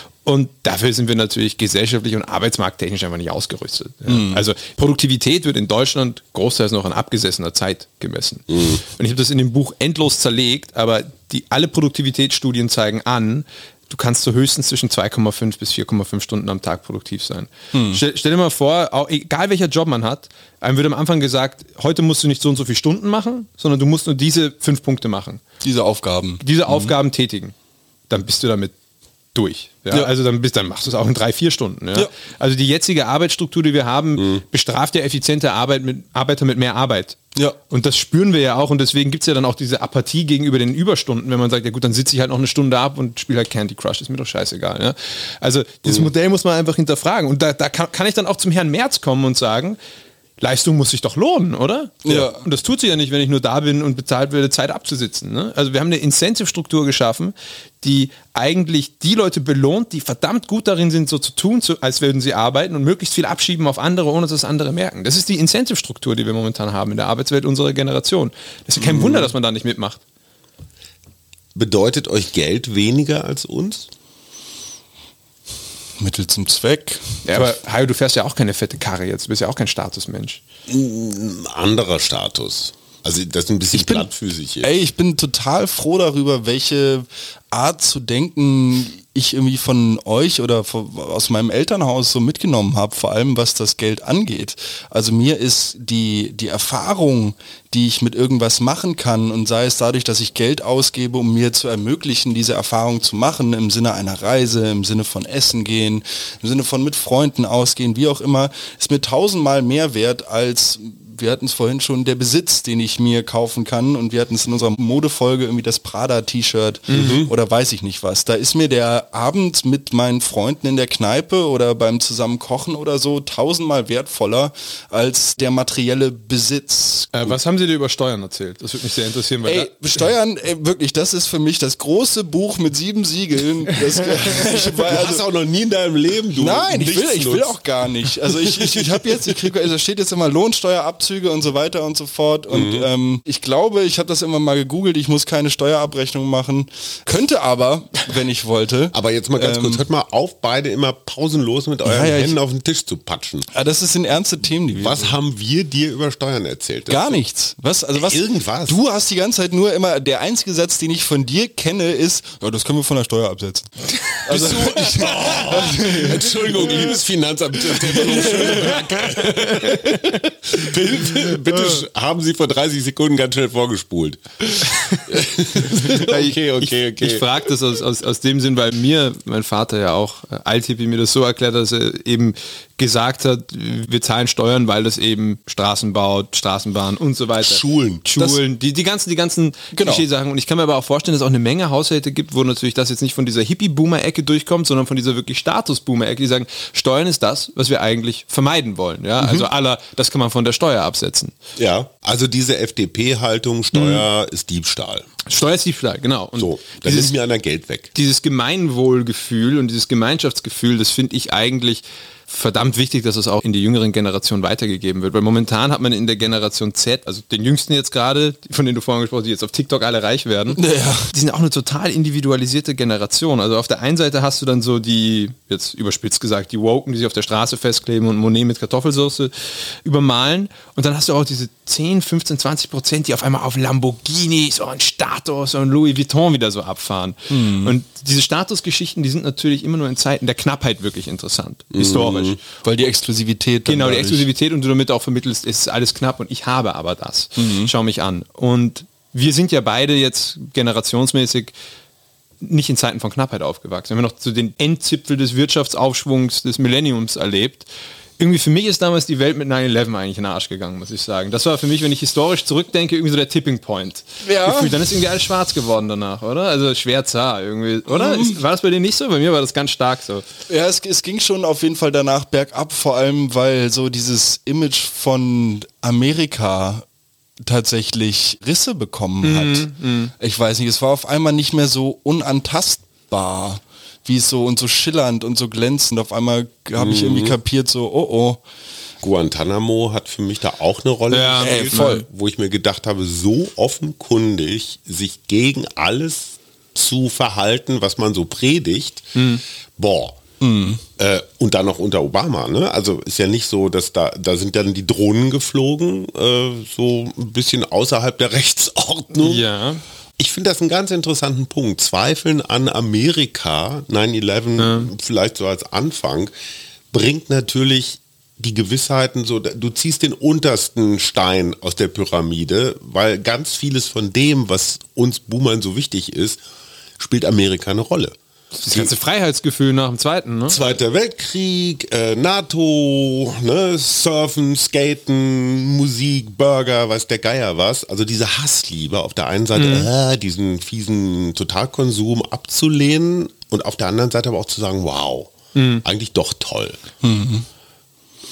Und dafür sind wir natürlich gesellschaftlich und arbeitsmarkttechnisch einfach nicht ausgerüstet. Ja. Also Produktivität wird in Deutschland großteils noch an abgesessener Zeit gemessen. Und ich habe das in dem Buch endlos zerlegt, aber die alle Produktivitätsstudien zeigen an, du kannst so höchstens zwischen 2,5 bis 4,5 Stunden am Tag produktiv sein. Stell, stell dir mal vor, auch, egal welcher Job man hat, einem wird am Anfang gesagt, heute musst du nicht so und so viele Stunden machen, sondern du musst nur diese fünf Punkte machen Diese Aufgaben. diese Aufgaben tätigen, dann bist du damit durch. Ja? Ja. Also dann bist dann machst du es auch in drei, vier Stunden. Ja? Ja. Also die jetzige Arbeitsstruktur, die wir haben, bestraft ja effiziente Arbeit mit Arbeiter mit mehr Arbeit. Ja. Und das spüren wir ja auch und deswegen gibt es ja dann auch diese Apathie gegenüber den Überstunden, wenn man sagt, ja gut, dann sitze ich halt noch eine Stunde ab und spiele halt Candy Crush, ist mir doch scheißegal. Ja? Also dieses Modell muss man einfach hinterfragen und da, da kann, kann ich dann auch zum Herrn Merz kommen und sagen, Leistung muss sich doch lohnen, oder? Ja. Und das tut sie ja nicht, wenn ich nur da bin und bezahlt werde, Zeit abzusitzen. Ne? Also wir haben eine Incentive-Struktur geschaffen, die eigentlich die Leute belohnt, die verdammt gut darin sind, so zu tun, als würden sie arbeiten und möglichst viel abschieben auf andere, ohne dass andere merken. Das ist die Incentive-Struktur, die wir momentan haben in der Arbeitswelt unserer Generation. Das ist ja kein Wunder, dass man da nicht mitmacht. Bedeutet euch Geld weniger als uns? Mittel zum Zweck. Ja, aber Hajo, du fährst ja auch keine fette Karre jetzt, du bist ja auch kein Statusmensch. Ein anderer Status. Also das ist ein bisschen Ich bin- plattfüßig hier. Ey, ich bin total froh darüber, welche Art zu denken ich irgendwie von euch oder aus meinem Elternhaus so mitgenommen habe, vor allem was das Geld angeht. Also mir ist die, die Erfahrung, die ich mit irgendwas machen kann und sei es dadurch, dass ich Geld ausgebe, um mir zu ermöglichen, diese Erfahrung zu machen, im Sinne einer Reise, im Sinne von Essen gehen, im Sinne von mit Freunden ausgehen, wie auch immer, ist mir tausendmal mehr wert als wir hatten es vorhin schon, der Besitz, den ich mir kaufen kann und wir hatten es in unserer Modefolge irgendwie das Prada-T-Shirt mhm. oder weiß ich nicht was. Da ist mir der Abend mit meinen Freunden in der Kneipe oder beim zusammen Kochen oder so tausendmal wertvoller als der materielle Besitz. Äh, was haben Sie dir über Steuern erzählt? Das würde mich sehr interessieren. Ey, Steuern, ey, wirklich, das ist für mich das große Buch mit sieben Siegeln. Das, ich, du also, auch noch nie in deinem Leben, du. Nein, ich will, ich will auch gar nicht. Also ich, ich, ich habe jetzt, ich kriege, also steht jetzt immer Lohnsteuer ab Abzüge und so weiter und so fort. Und mhm. ähm, ich glaube, ich habe das immer mal gegoogelt, ich muss keine Steuerabrechnung machen. Könnte aber, wenn ich wollte. Aber jetzt mal ganz ähm, kurz, hört mal auf, beide immer pausenlos mit euren ja, ja, Händen auf den Tisch zu patschen. Ah, das sind ernste Themen, die wir Was haben wir dir über Steuern erzählt? Gar nichts. Was? Also was? Irgendwas. Du hast die ganze Zeit nur immer, der einzige Satz, den ich von dir kenne, ist, ja, das können wir von der Steuer absetzen. Also, ich, oh, Entschuldigung, liebes Finanzamt. Bitte haben Sie vor 30 Sekunden ganz schnell vorgespult. okay, okay, okay. Ich, ich frage das aus, aus, aus dem Sinn, weil mir, mein Vater ja auch, äh, Althippie mir das so erklärt, dass er eben gesagt hat, wir zahlen Steuern, weil das eben Straßen baut, Straßenbahn und so weiter. Schulen. Schulen, das, die, die ganzen, die ganzen genau. Klischeesachen. Und ich kann mir aber auch vorstellen, dass es auch eine Menge Haushalte gibt, wo natürlich das jetzt nicht von dieser Hippie-Boomer-Ecke durchkommt, sondern von dieser wirklich Status-Boomer-Ecke, die sagen, Steuern ist das, was wir eigentlich vermeiden wollen. Ja? Mhm. Also aller, das kann man von der Steuer absetzen. Ja, also diese FDP-Haltung, Steuer mhm. ist Diebstahl. Steuer ist Diebstahl, genau. Und so, dann ist mir einer Geld weg. Dieses Gemeinwohlgefühl und dieses Gemeinschaftsgefühl, das finde ich eigentlich verdammt wichtig, dass es auch in die jüngeren Generationen weitergegeben wird. Weil momentan hat man in der Generation Z, also den Jüngsten jetzt gerade, von denen du vorhin gesprochen hast, die jetzt auf TikTok alle reich werden, ja. die sind auch eine total individualisierte Generation. Also auf der einen Seite hast du dann so die, jetzt überspitzt gesagt, die Woken, die sich auf der Straße festkleben und Monet mit Kartoffelsauce übermalen. Und dann hast du auch diese 10, 15, 20 Prozent, die auf einmal auf Lamborghinis und Status und Louis Vuitton wieder so abfahren. Mhm. Und diese Statusgeschichten, die sind natürlich immer nur in Zeiten der Knappheit wirklich interessant, mhm. Historisch. Weil die Exklusivität. Genau, die Exklusivität und du damit auch vermittelst, ist alles knapp und ich habe aber das. Mhm. Schau mich an. Und wir sind ja beide jetzt generationsmäßig nicht in Zeiten von Knappheit aufgewachsen. Wir haben noch zu den Endzipfel des Wirtschaftsaufschwungs des Millenniums erlebt irgendwie für mich ist damals die Welt mit 9-11 eigentlich in den Arsch gegangen, muss ich sagen. Das war für mich, wenn ich historisch zurückdenke, irgendwie so der Tipping Point. Ja. Gefühl, dann ist irgendwie alles schwarz geworden danach, oder? Also schwer zar irgendwie, oder? Mhm. Ist, war das bei dir nicht so? Bei mir war das ganz stark so. Ja, es, es ging schon auf jeden Fall danach bergab, vor allem weil so dieses Image von Amerika tatsächlich Risse bekommen hat. Mhm, mh. Ich weiß nicht, es war auf einmal nicht mehr so unantastbar wie es so und so schillernd und so glänzend. Auf einmal habe ich irgendwie mhm. kapiert, so, oh oh. Guantanamo hat für mich da auch eine Rolle ja, gespielt, voll. wo ich mir gedacht habe, so offenkundig sich gegen alles zu verhalten, was man so predigt, mhm. boah. Mhm. Äh, und dann noch unter Obama, ne? Also ist ja nicht so, dass da, da sind dann die Drohnen geflogen, äh, so ein bisschen außerhalb der Rechtsordnung. Ja. Ich finde das einen ganz interessanten Punkt. Zweifeln an Amerika, 9-11 ja. vielleicht so als Anfang, bringt natürlich die Gewissheiten so, du ziehst den untersten Stein aus der Pyramide, weil ganz vieles von dem, was uns Boomern so wichtig ist, spielt Amerika eine Rolle. Das ganze Freiheitsgefühl nach dem Zweiten, ne? Zweiter Weltkrieg, äh, NATO, ne, Surfen, Skaten, Musik, Burger, weiß der Geier was. Also diese Hassliebe auf der einen Seite, mhm. äh, diesen fiesen Totalkonsum abzulehnen und auf der anderen Seite aber auch zu sagen, wow, mhm. eigentlich doch toll. Mhm.